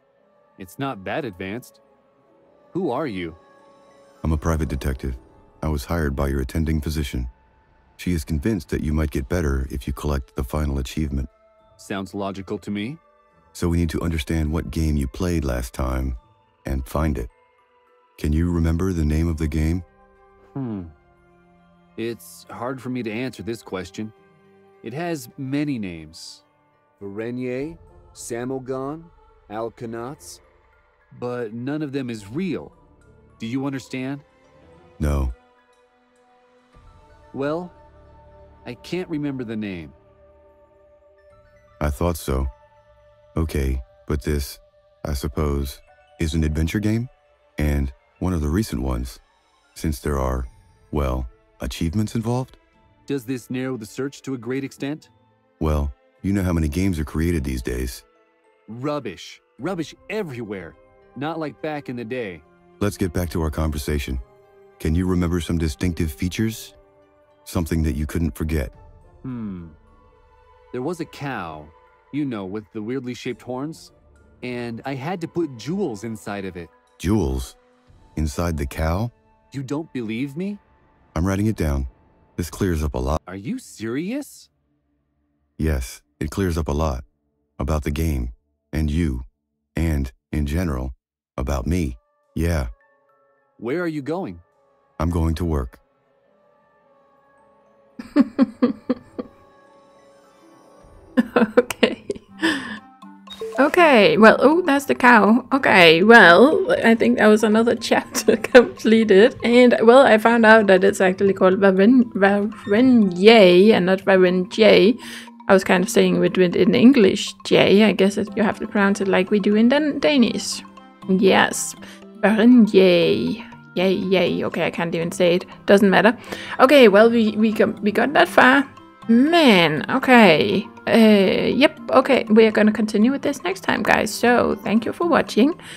It's not that advanced. Who are you? I'm a private detective. I was hired by your attending physician. She is convinced that you might get better if you collect the final achievement. Sounds logical to me. So we need to understand what game you played last time and find it. Can you remember the name of the game? Hmm. It's hard for me to answer this question. It has many names. Varenye, Samogon, Alkanats, but none of them is real. Do you understand? No. Well, I can't remember the name. I thought so. Okay, but this, I suppose, is an adventure game? And one of the recent ones, since there are, well, achievements involved? Does this narrow the search to a great extent? Well, you know how many games are created these days. Rubbish. Rubbish everywhere. Not like back in the day. Let's get back to our conversation. Can you remember some distinctive features? Something that you couldn't forget? Hmm. There was a cow, you know, with the weirdly shaped horns, and I had to put jewels inside of it. Jewels? Inside the cow? You don't believe me? I'm writing it down. This clears up a lot. Are you serious? Yes, it clears up a lot. About the game, and you, and, in general, about me. Yeah. Where are you going? I'm going to work. okay. Okay, well, oh, that's the cow. Okay, well, I think that was another chapter completed. And, well, I found out that it's actually called Varenye and not Varenje. I was kind of saying it in English, J. I guess that you have to pronounce it like we do in Dan Danish. Yes, Varenye. Yay, yay. Okay, I can't even say it. Doesn't matter. Okay, well, we, we, got, we got that far. Man, okay. Uh, yep, okay. We are going to continue with this next time, guys. So, thank you for watching.